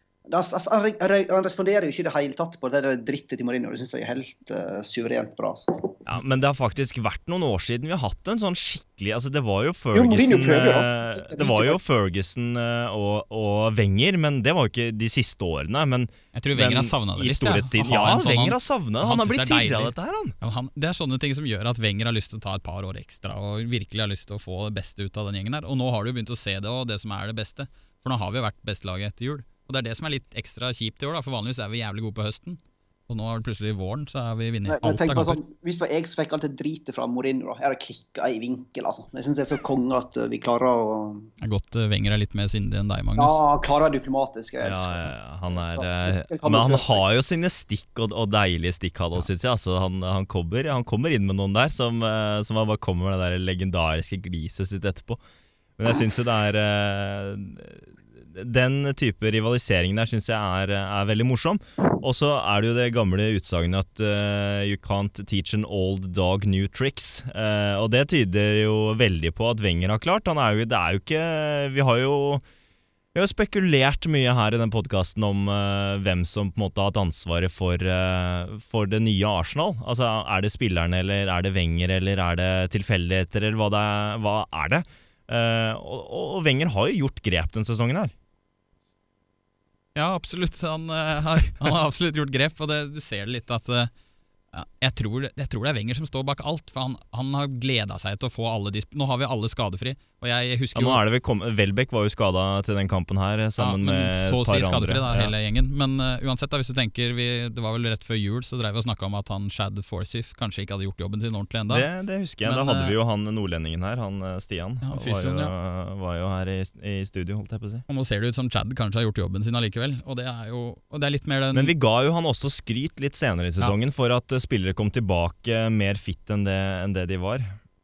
da- altså, han, re- re- han responderer jo ikke i det hele tatt på det der drittet til Mourinho. Det syns jeg er helt eh, suverent bra. Altså. Ja, Men det har faktisk vært noen år siden vi har hatt en sånn skikkelig altså Det var jo Mourinho Ferguson prøver, eh, Det var jo Ferguson eh, og, og Wenger, men det var jo ikke de siste årene. Men, Jeg tror men Wenger har savna det i litt. jeg. storhetstiden. Å ha Ja, en sånn han- Wenger har savna det. han Han har synes blitt det er tidligere av deilig. dette her, han. Ja, men han, det er sånne ting som gjør at Wenger har lyst til å ta et par år ekstra og virkelig har lyst til å få det beste ut av den gjengen her. Og nå har du begynt å se det og det som er det beste, for nå har vi jo vært bestelaget etter jul. Og det er det som er litt ekstra kjipt i år, da, for vanligvis er vi jævlig gode på høsten. Og nå er det plutselig våren, så er vi vunnet Jeg, alt jeg av tenker bare kamper. sånn, Hvis det var jeg som fikk alt det dritet fra Mourinho, da, jeg hadde klikka i vinkel, altså. Jeg syns det er så konge at eh, vi klarer å Det er godt eh, Wenger er litt mer sindig enn deg, Ja, Magnus. han klarer å være diplomatisk. Ja, Jeg elsker det. ja, han er, Det eh, kan men du han prøve. har jo sine stikk og, og deilige stikk, han også, syns jeg. Altså, han, han, kommer, han kommer inn med noen der som, eh, som han bare kommer med det der legendariske gliset sitt etterpå. Men jeg syns jo det er eh, Den type rivalisering der syns jeg er, eh, er veldig morsom. Og så er det jo det gamle utsagnet at eh, you can't teach an old dog new tricks. Eh, og det tyder jo veldig på at Wenger har klart. Han er jo, det er jo ikke Vi har jo vi har spekulert mye her i den podkasten om eh, hvem som på en måte har hatt ansvaret for, eh, for det nye Arsenal. Altså, Er det spillerne, eller er det Wenger, eller er det tilfeldigheter, eller hva, det er, hva er det? Eh, og, og Wenger har jo gjort grep den sesongen her. Ja, absolutt. Han, eh, har, han har absolutt gjort grep, og det, du ser det litt at eh, ja, jeg, tror, det- jeg tror det er Wenger som står bak alt, for han, han har gleda seg til å få alle de sp- Nå har vi alle skadefri, og jeg Ja, husker nå jo er det vel kom, Welbeck var jo skada til den kampen her, eh, sammen men med Så å et si par andre. skadefri, da, Ja. hele gjengen. Men eh, uansett, da, hvis du tenker vi, Det var vel rett før jul, så drev vi og snakka om at han Shad Forsyth kanskje ikke hadde gjort jobben sin ordentlig ennå. Det, det husker jeg. Men, da hadde eh, vi jo han nordlendingen her, han eh, Stian. Ja, Han var, fysioen, jo, var jo her i, i studio, holdt jeg på å si. Og nå ser det ut som Chad kanskje har gjort jobben sin allikevel. Og det er jo og det er litt mer den Men vi ga jo han også skryt litt senere i sesongen for at eh, spillere kom tilbake mer fit enn det, enn det de var.